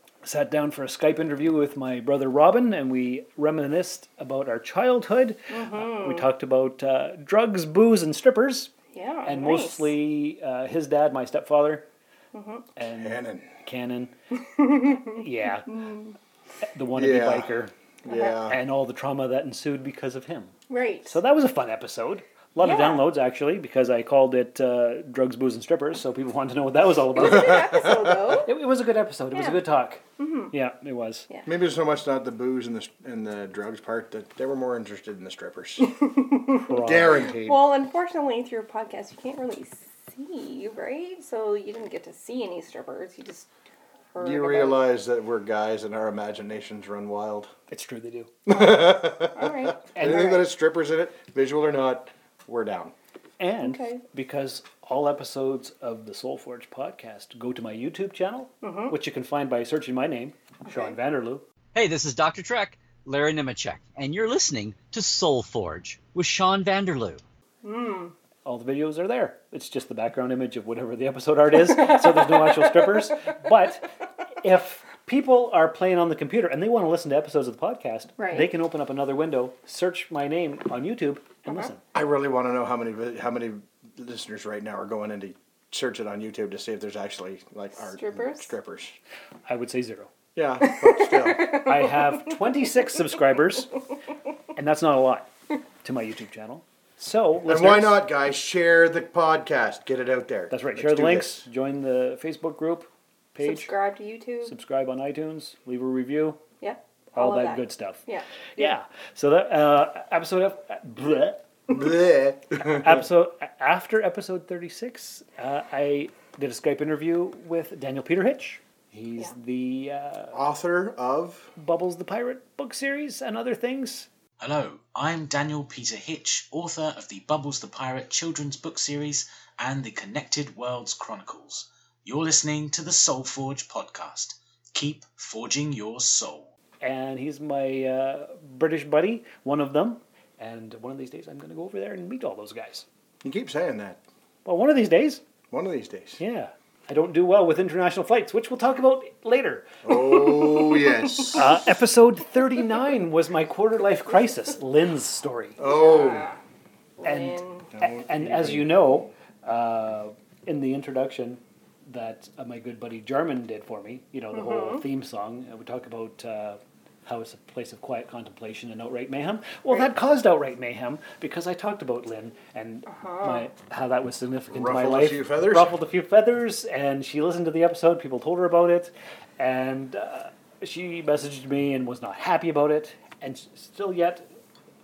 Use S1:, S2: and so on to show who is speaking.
S1: sat down for a Skype interview with my brother Robin, and we reminisced about our childhood. Uh, we talked about uh, drugs, booze, and strippers,
S2: Yeah.
S1: and
S2: nice.
S1: mostly uh, his dad, my stepfather, and
S3: Cannon.
S1: Cannon. yeah, the wannabe
S3: Yeah. Uh.
S1: biker,
S3: Yeah.
S1: and all the trauma that ensued because of him.
S2: Right.
S1: So that was a fun episode. A lot of
S2: Yeah.
S1: downloads actually because I called it uh, "Drugs, Booze, and Strippers," so people wanted to know what that was all about.
S2: Good episode though.
S1: it, it was a good episode. It was a
S2: Yeah.
S1: good talk. Mm-hmm. Yeah, it was.
S2: Yeah.
S3: Maybe it's so much not the booze and the and the drugs part that they were more interested in the strippers.
S1: Pro-
S3: Guaranteed.
S2: Well, unfortunately, through a podcast, you can't really see, right? So you didn't get to see any strippers. You just heard
S3: Do you
S2: about-
S3: realize that we're guys and our imaginations run wild?
S1: It's true they do.
S2: All right.
S3: Anything that has strippers in it, visual or not, we're down.
S1: And
S2: Okay.
S1: because all episodes of the Soul Forge podcast go to my YouTube channel,
S2: Mm-hmm.
S1: which you can find by searching my name, Sean Vanderloo.
S4: Hey, this is Dr. Trek, Larry Nemechek, and you're listening to Soul Forge with Sean Vanderloo.
S1: All the videos are there. It's just the background image of whatever the episode art is, so there's no actual strippers. But if people are playing on the computer and they want to listen to episodes of the podcast,
S2: Right.
S1: they can open up another window, search my name on YouTube, and listen.
S3: I really want to know how many vi- how many listeners right now are going in to search it on YouTube to see if there's actually like our
S2: Strippers?
S3: Strippers.
S1: I would say zero.
S3: Yeah, but still.
S1: I have 26 subscribers, and that's not a lot to my YouTube channel. So,
S3: and why
S1: listeners-
S3: not, guys? Share the podcast. Get it out there.
S1: That's right.
S3: Let's
S1: Share the
S3: do
S1: links,
S3: this.
S1: join the Facebook group page, subscribe,
S2: Subscribe to YouTube.
S1: on iTunes, leave a review,
S2: yeah.
S1: all,
S2: of
S1: that, good stuff.
S2: Yeah.
S1: Yeah. So that uh, episode of bleh,
S3: Bleh.
S1: episode after episode 36, uh, I did a Skype interview with Daniel Peter Hitch. He's the uh,
S3: Author of
S1: Bubbles the Pirate book series and other things.
S5: Hello, I'm Daniel Peter Hitch, author of the Bubbles the Pirate children's book series and the Connected Worlds Chronicles. You're listening to the Soul Forge podcast. Keep forging your soul.
S1: and he's my uh, British buddy, one of them. And one of these days, I'm going to go over there and meet all those guys.
S3: You keep saying that.
S1: Well, one of these days,
S3: One of these days.
S1: yeah. I don't do well with international flights, which we'll talk about later.
S3: Oh yes.
S1: Uh, episode 39 was my quarter life crisis, Lynn's story.
S3: Oh.
S1: and a- and as you know, uh, in the introduction that uh, my good buddy Jarman did for me, you know, the whole theme song, uh, we talk about uh, how it's a place of quiet contemplation and outright mayhem. Well, that caused outright mayhem because I talked about Lynn and my, how that was significant to
S3: Ruffled
S1: my
S3: a
S1: life.
S3: few feathers?
S1: Ruffled a few feathers, and she listened to the episode. People told her about it, and uh, she messaged me and was not happy about it. And s- still yet,